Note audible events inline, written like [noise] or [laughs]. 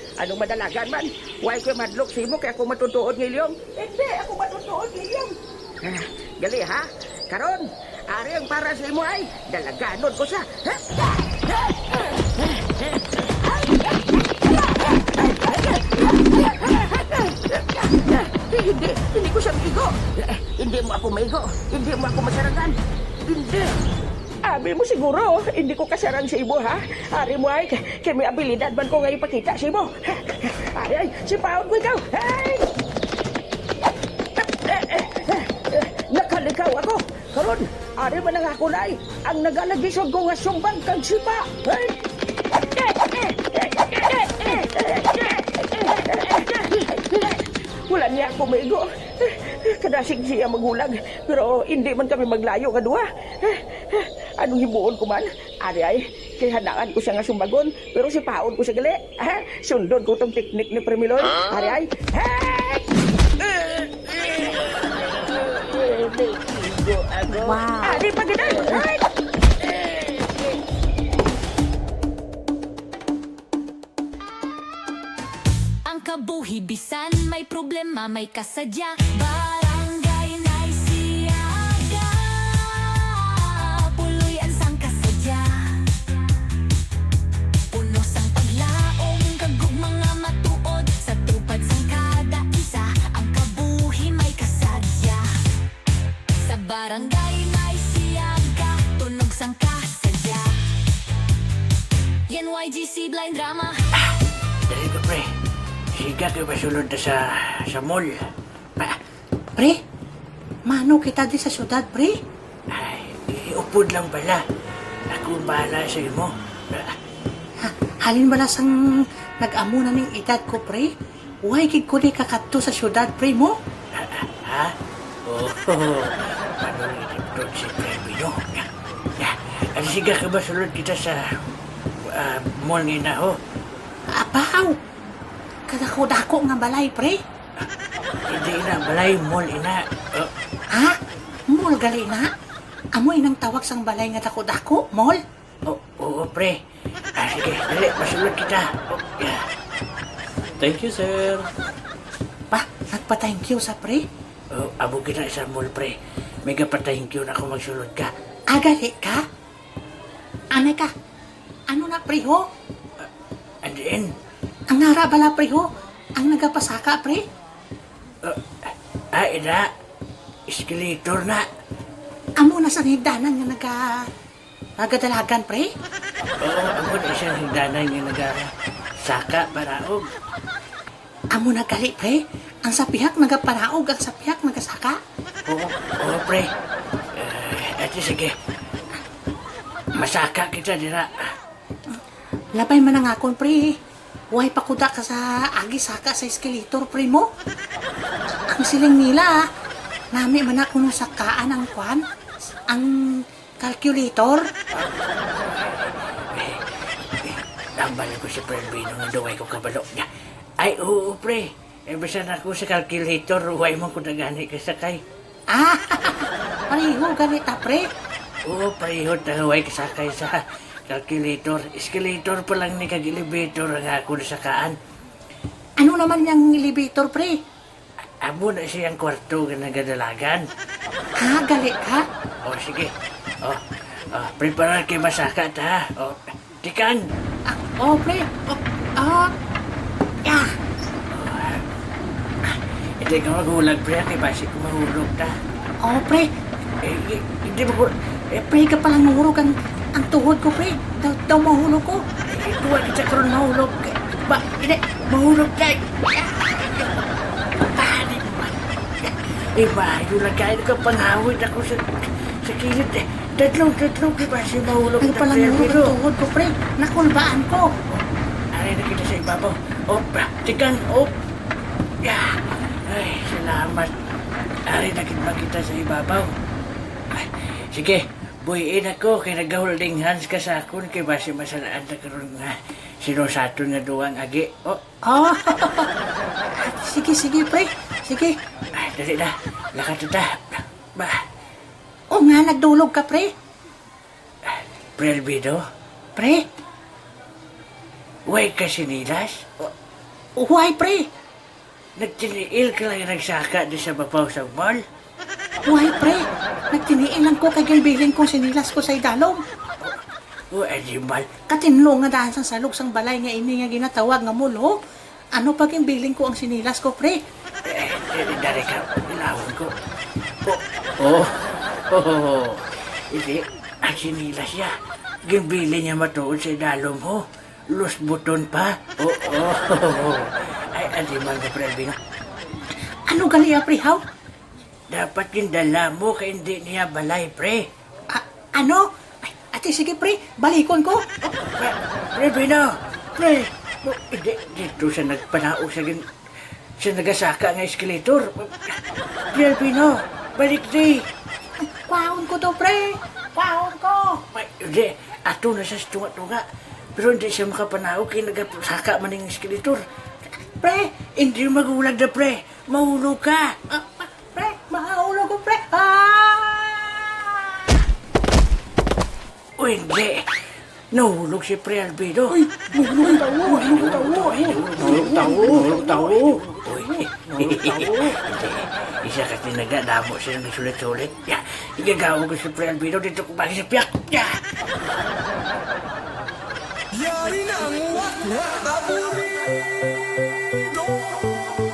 Anong madalagan man? Why ko madlok si mo kaya ako matutuod ngiliyong? Hindi, ako matutuod ngiliyong. Ah, gali ha? Karon, ari ang para sa imo ay dalaganon ko siya. Ha? Hindi, ko siya maigo. Hindi mo ako maigo. Hindi mo ako masarangan. Hindi. Abi mo siguro, hindi ko kasarang sa ibo, ha? Ari mo ay, kaya may abilidad man ko ngayon ipakita sa ibo. Ay, ay, si Paon ko ikaw. Ay! Nakalikaw ako. Karon, ari man ang ako na ay, ang nagalagisod ko nga sumbang kang sipa. Ay! Maigo. Kadasig siya magulag. Pero hindi man kami maglayo nga duha. Anong himuon ko man? Ari ay, kay hanaan ko siya nga sumbagon. Pero si paon ko siya gali. Sundon ko tong teknik ni Premiloy. Ari ay, hey! Wow! Ari pa ginan! Ay! Ang kabuhi bisan may problema may kasadya. Barangay na siyaga Puloy ang sang kasadya Puno sang paglaong kagug mga matuod Sa tupad sang kada isa Ang kabuhi may kasadya. Sa barangay na siyaga Tunog sang kasadya. NYGC Blind Drama ka ba sulod na sa, sa mall? Pre, mano kita di sa syudad, pre. Ay, iupod lang pala. Ako bahala sa imo. Ha, halin bala sang nag-amo na edad ko, pre. Uy, gid ko di kakadto sa syudad, pre mo. Ha? Oo. Oh, [laughs] paano nitiptod si Premino? Ya, ya. Ano siga ka ba sulod kita sa ah, mall ngayon na ho? Apaw! Kadako-dako nga balay, pre. Hindi na, balay mall ina. Oh, Ha? Mall gali na? Amoy nang tawag sang balay nga dako-dako, mall? oh, oo, pre. Ah, sige, dali, masulod kita. Oh, ya. Thank you, sir. Pa, nagpa-thank you sa pre. Oh, abo kita sa mall, pre. May kapatahing na ako magsulod ka. Agali ka? Anay ka? Ano na, pre, ho? And then, Ang nara bala, pre, ho? Ang nagapasaka, pre? ah, ina, escalator na. Amo na sa higdanan nga naga... Nagadalagan, pre? Oo, ako na isang higdanan nga naga saka para og. Amo na gali, pre? Ang sapihak nagaparaog, ang sapihak nagasaka? Oo, oo, pre. Uh, ati sige. Masaka kita dira. Labay man ang akon, pre. Huwag pakuda ka sa agi saka sa eskalator, pre mo. Ang siling nila, nami man ako nung sakaan ang kwan, ang calculator. Tambal ko si Prelvino nga duway ko kabalo niya. Ay, oo, pre. Eh, basta na ako sa calculator, huwag mo ko nagani ka sakay. Ah, [laughs] pareho ganita, pre. Oo, pareho huwag kasakay sa calculator. Escalator pa lang ni kag-elevator ang ako nasakaan. Ano naman yung elevator, pre? Amo na siyang kwarto nga nagadalagan. Ha, gali ka? O, sige. O, o prepare kay masaka ta. O, tikan. Ah, oh, pre. Oh, ah, ah. Hindi ka maghulag, pre. Kay basi ko mahulog ta. Oh, pre. Eh, eh, hindi mo. Eh, pre ka palang nahurog ang, ang tuhod ko, pre. Daw, daw mahulog ko. Duwa kita karon mahulog. Ba, hindi. Mahulog ka. Paano naman? Eh, bayo lang kayo ka panghawid ako sa... sa kilid eh. Tatlong, tatlong, mahulog Ay, ta, palang pre, nahurog pero- ang tuhod ko, pre. Nakulbaan ko. Ay, na kita sa ibabaw. Op, tikan, op. Ya. Ay, salamat. Ari na kita kita sa ibabaw. Ay, sige, buhiin ako kay nag-holding hands ka sa akon kay basi masalaan na karon nga sinusato nga duwang agi. Oh, Oh, sige, sige, pre. Sige. ay, dali na. Lakat ta. Ba, O nga, nagdulog ka, pre. Prelbido, Pre, way ka sinilas? Uhuay, pre. nagtiniil ka lang nagsaka di sa babaw sa mall? Uhuay, pre. Nagtiniilan ko kay gilbilin kong sinilas ko sa idalong. O, animal. Katinlo nga dahil sa salog sang balay nga ini nga ginatawag nga mulo. Ano pag bilin ko ang sinilas ko, pre? Eh, eh, dari ka, ilawan ko. Oh, oh, [laughs] oh, Hindi, ang sinila siya. Gimbili niya matuod sa idalom mo. Los buton pa. Oh, oh, oh. Ay, animal na prelbino. Ano gali, pre, how? Dapat yung dala mo kaya hindi niya balay, pre. Ah, ano? Ay, ate, sige, pre. Balikon ko. Pre, prelbino, pre. Oh, hindi, dito siya nagpanaog sa gin... Sa nagasaka ng eskalator. Prelbino, balik di. Kwaon ko to, pre. Kwaon ko. Ay, hindi. Ato na sa tunga-tunga. Pero hindi siya makapanaw kaya nagasaka man ng eskalator. Pre, hindi magulag na pre. Mahulog ka. Pre, mahaulo ko, pre. Ah! O hindi. Nahulog si Pre Albedo. Mahulog tawo, mahulog tawo. Nahulog tao. Nahulog tao. Uy, nahulog tao. Isa ka tinagadamo siya ng sulit-sulit. Ya, igagawa ko si Pre Albedo dito kung bakit sa piyak. Ya. Nga